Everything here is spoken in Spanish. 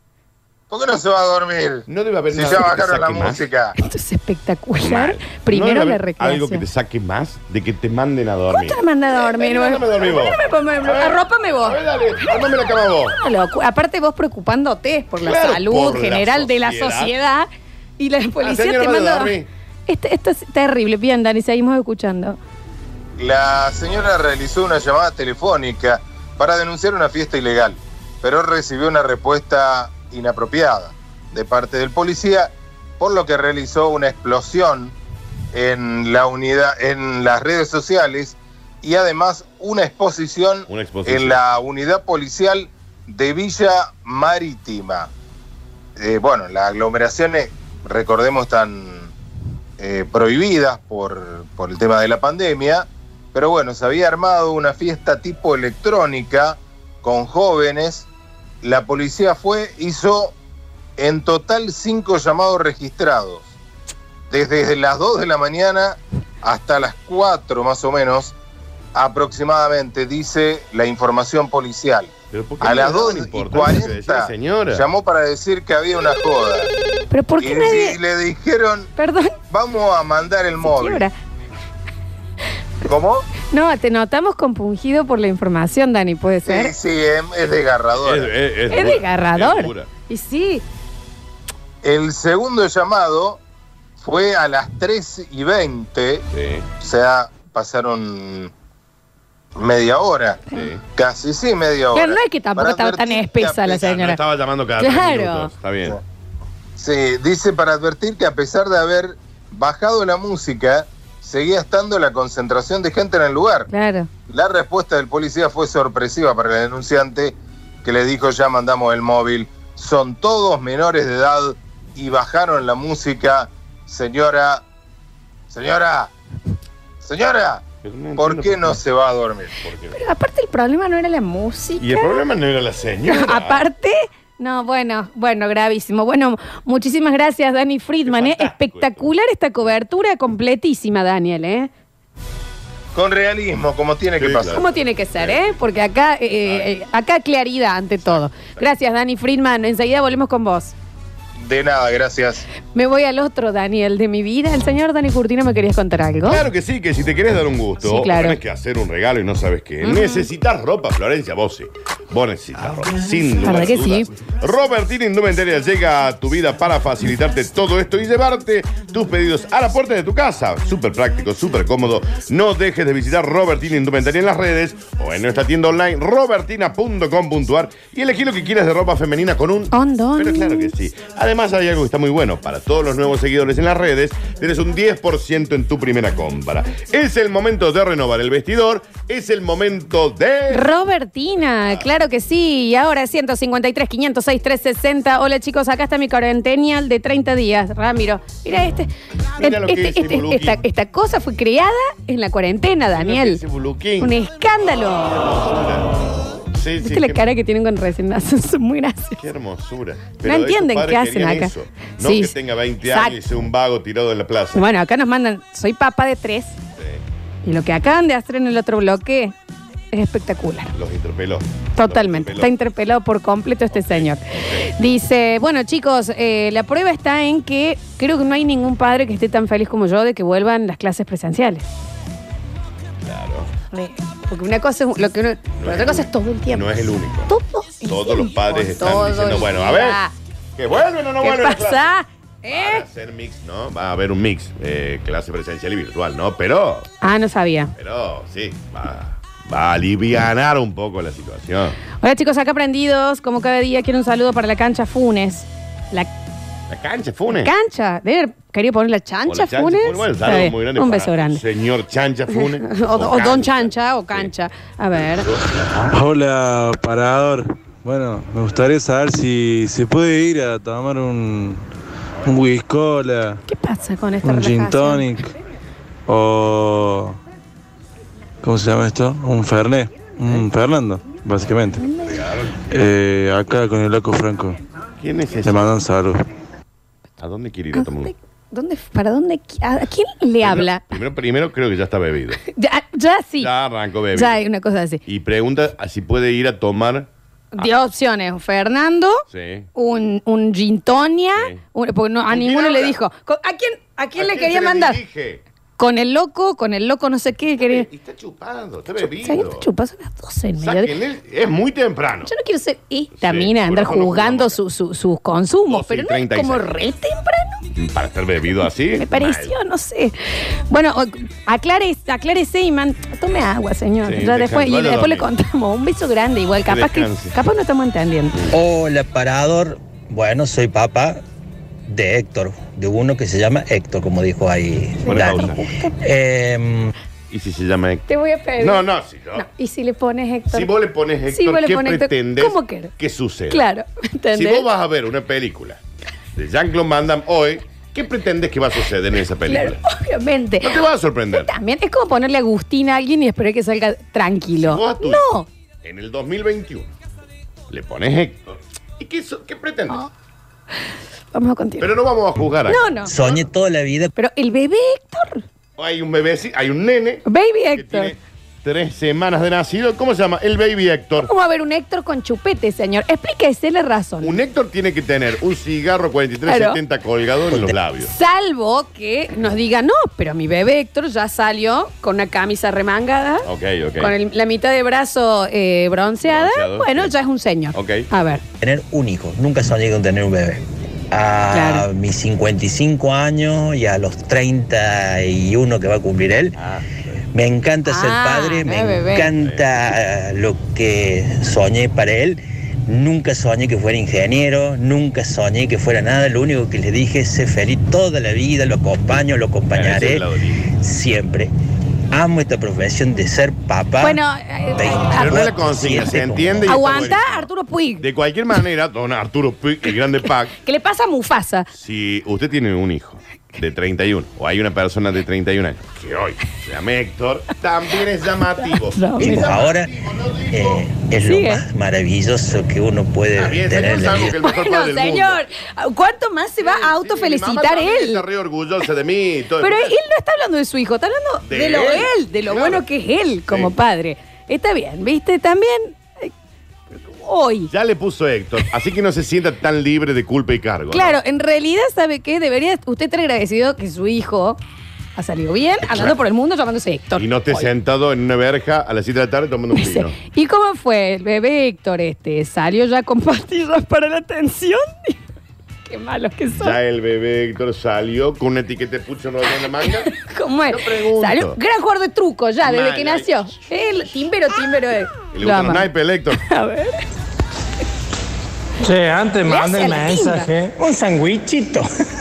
¿Por qué no se va a dormir? No debe haber Si nada ya que te bajaron la saque más. música. Esto es espectacular. Mal. Primero No debe la haber Algo que recreación. te saque más de que te manden a dormir. ¿Cuánto me manda a dormir? Eh, mándame a dormir vos. ¿Por qué no me- A ver. Arrópame vos. A ver, dale, armame la cama vos. Una locura. Aparte vos preocupándote por la Claro, salud por la general de la sociedad. sociedad y la policía señora, te vaya a manda... dormir. Este- esto es terrible. Bien, Dani, seguimos escuchando. La señora realizó una llamada telefónica para denunciar una fiesta ilegal, pero recibió una respuesta inapropiada de parte del policía, por lo que realizó una explosión en la unidad, en las redes sociales y además una exposición, Una exposición. en la unidad policial de Villa Marítima. Eh, bueno, las aglomeraciones, recordemos, están eh, prohibidas por, por el tema de la pandemia, pero bueno, se había armado una fiesta tipo electrónica con jóvenes. La policía fue, hizo en total cinco llamados registrados, desde las 2 de la mañana hasta las 4 más o menos, aproximadamente, dice la información policial. Pero ¿por qué A no las le daban 2 y importancia que decía la 40 señora. llamó para decir que había una joda. Pero ¿por Y, qué y nadie...? le dijeron, Perdón, vamos a mandar el se móvil. quiebra. ¿Cómo? No, te notamos compungido por la información, Dani, puede ser. Sí, sí, es, es desgarrador. es dura, desgarrador. es dura. Y sí, El segundo llamado fue a las 3 y 20, Sí, o sea, pasaron media hora. sí. Casi sí, media hora. claro, no es que tampoco Para estaba tan advertir que espesa la a pesar- Ah, no señora. estaba llamando cada tres Claro. minutos. Está bien. Sí, dice para advertir que a pesar de haber bajado la música, seguía estando la concentración de gente en el lugar. Claro. La respuesta del policía fue sorpresiva para el denunciante, que le dijo ya mandamos el móvil, son todos menores de edad y bajaron la música, señora, señora, señora, Pero no ¿por entiendo qué no se va a dormir? por qué. Pero aparte el problema no era la música. Y el problema no era la señora. Aparte, no, bueno, bueno, gravísimo. Bueno, muchísimas gracias, Dani Friedman. ¿eh? Fantástico Espectacular esta cobertura, completísima, Daniel. ¿eh? Con realismo, como tiene que Sí, pasar. ¿Cómo tiene que ser? ¿eh? Porque acá, eh, eh, acá claridad ante todo. Gracias, Dani Friedman. Enseguida volvemos con vos. De nada, gracias. Me voy al otro Daniel de mi vida. El señor Dani Curtino, ¿me querías contar algo? Claro que sí, que si te querés dar un gusto, Sí, claro. o tenés que hacer un regalo y no sabes qué. Necesitas ropa, Florencia, vos sí. Vos necesitas ropa, sin La lugar verdad a que dudas. sí. Robertina Indumentaria llega a tu vida para facilitarte todo esto y llevarte tus pedidos a la puerta de tu casa. Súper práctico, súper cómodo. No dejes de visitar Robertina Indumentaria en las redes o en nuestra tienda online robertina.com.ar y elegí lo que quieras de ropa femenina con un... Ondón. Pero claro que sí. Además hay algo que está muy bueno. Para todos los nuevos seguidores en las redes, tienes un 10% en tu primera compra. Es el momento de renovar el vestidor. Es el momento de... Robertina, claro que sí. Y ahora 153, 506, 360. Hola chicos, acá está mi cuarentenial de 30 días. Ramiro, mira este. Mira lo que este- hice, este- Boluqui. esta, esta cosa fue creada en la cuarentena, Daniel. Ese buluquín. Un Este escándalo. Ah, Sí, sí, ¿Viste la qué- cara que tienen con recién nacidos? Son muy Qué graciosos. hermosura. No entienden esos padres qué hacen querían acá. eso. No Sí. que tenga 20 Exacto. años y sea un vago tirado en la plaza. Bueno, acá nos mandan, soy papá de tres. Sí, Y lo que acaban de hacer en el otro bloque es espectacular. los interpeló. Totalmente, Los está interpeló. interpelado por completo este señor. Dice, bueno chicos, eh, la prueba está en que creo que no hay ningún padre que esté tan feliz como yo de que vuelvan las clases presenciales. Claro. Eh, Porque una cosa es lo que uno- No pero es otra cosa el es todo el tiempo. No es el único. Todo el Todos los tiempo, padres todo están diciendo, el bueno, a ver, día. que vuelven o no ¿Qué vuelven. a clase. pasa? Van a ¿Eh? hacer mix, ¿no? Va a haber un mix, eh, clase presencial y virtual, ¿no? Pero, Ah, no sabía. pero sí, va, va a alivianar un poco la situación. Hola chicos, acá prendidos, como cada día quiero un saludo para la cancha Funes. La La cancha, Funes. cancha, de haber querido poner la chancha, O la Funes. Bueno, un Está saludo bien, muy grande un para beso grande. Señor Chancha Funes. O, o Don Chancha o Cancha. A ver. Hola, parador. Bueno, me gustaría saber si se puede ir a tomar un, un whisky cola, ¿Qué pasa con esta un gin relajación? tonic o. ¿Cómo se llama esto? Un Fernet. Un Fernando, básicamente. Eh, acá con el loco Franco. Sí. ¿Quién es Le ese? mandan salud. ¿A dónde quiere ir ¿A a tomar? un- dónde- dónde- ¿Para dónde? qui- ¿A a quién le habla? Primero, primero creo que ya está bebido. Ya, ya sí. Ya arrancó bebido. Ya hay una cosa así. Y pregunta a si puede ir a tomar Dio opciones, Fernando, Ah. Sí. un, un Gintonia, Sí. un- porque no, a ¿Con quién ninguno le habla? dijo. Co- ¿A quién, a quién ¿A le quién quería se mandar? dirige? Con el loco, con el loco no sé qué. Quería... Y está chupando, está ¿Sabías bebido. que chupas a las 12 en medio? Sáquenle, es muy temprano. Yo no quiero ser esta mina, Sí, andar conozco los jugando números. su- su- sus consumos, 12 y pero no es 36. como re temprano, Para estar bebido así. me pareció, no sé. Bueno, o- aclárese, aclárese y man, tome agua, señor. Sí, ya descanse, después, y vaya a después le dormir. contamos. Un beso grande, igual, Que capaz que, descanse. capaz no estamos entendiendo. Hola, parador. Bueno, soy papá de Héctor, de uno que se llama Héctor, como dijo ahí. Buena Dani. causa. Em, ¿Y si se llama Héctor? Te voy a pedir. No, no, si no. No, Y si le pones Héctor. Si vos le pones Héctor, Si vos le ¿qué pones Héctor, pretendés ¿cómo querés? que suceda? Claro, ¿me Si ¿entendés? vos vas a ver una película de Jean-Claude Van Damme hoy, ¿qué pretendes que va a suceder en esa película? Claro, obviamente. No te va a sorprender. También es como ponerle Agustín a alguien y esperar que salga tranquilo. Si vos a tu no. hijo, En el 2021 le pones Héctor. ¿Y qué, so- qué pretendes? Vamos a continuar. Pero no vamos a juzgar. acá. Ah, no, no. soñé toda la vida Pero el bebé Héctor. Hay un bebé, sí, hay un nene Baby que Héctor. tiene tres semanas de nacido. ¿Cómo se llama? El baby Héctor. ¿Cómo va a haber un Héctor con chupete, señor? Explíquese la razón. Un Héctor tiene que tener un cigarro 4370 colgado en los labios. Salvo que nos diga, no, pero mi bebé Héctor ya salió con una camisa remangada, Ok, ok. con el- la mitad de brazo eh, bronceada. Bronceado, bueno, sí. ya es un señor. Ok. A ver. tener un hijo. Nunca soñé con tener un bebé. A Claro. mis 55 años y a los 31 que va a cumplir él, me encanta ser Ah, padre, me eh, bebé. encanta eh, lo que soñé para él. Nunca soñé que fuera ingeniero, nunca soñé que fuera nada. Lo único que le dije es ser feliz toda la vida, lo acompaño, lo Ese acompañaré es la orilla. siempre. Amo esta profesión de ser papá. Bueno, eh, Veinte. ah, Pero no es la Aguanta, consigna, se siempre como- entiende. y está aguanta buenísimo. Arturo Puig. De cualquier manera, don Arturo Puig, el grande pack, ¿Qué le pasa a Mufasa? si usted tiene un hijo de 31 o hay una persona de 31 años que hoy se llama Héctor, también es llamativo. No, Chicos, ahora eh, es lo Sigue. más maravilloso que uno puede Está bien, tener señor en la Sango, que vida. el mejor Bueno, padre del señor, mundo. ¿cuánto más se va a Sí, sí, mi mamá autofelicitar también él? Está re orgullosa de mí. y todo. Pero él no está hablando de su hijo, está hablando de, De lo él, él, de lo claro. bueno que es él como Sí. padre. Está bien, ¿viste? También eh, hoy. Ya le puso Héctor, así que no se sienta tan libre de culpa y cargo. ¿no? Claro, en realidad, ¿sabe qué? Debería usted estar agradecido que su hijo ha salido bien, andando por el mundo llamándose Héctor. Y no esté Hoy. sentado en una verja a las 7 de la tarde tomando un Dice, vino. ¿Y cómo fue el bebé Héctor este? ¿Salió ya con pastillas para la atención? qué malos que son. Ya el bebé Héctor salió con una etiqueta de pucho enrollada en la manga. ¿Cómo es? Yo pregunto. Salió- gran jugador de truco ya, desde Mal, eh. que ahí. nació. El timbero, timbero. eh. Y Lo le gusta los ama. naipes, el Héctor. A ver. Che, antes Le manda el hace a la timba. mensaje. Un sandwichito.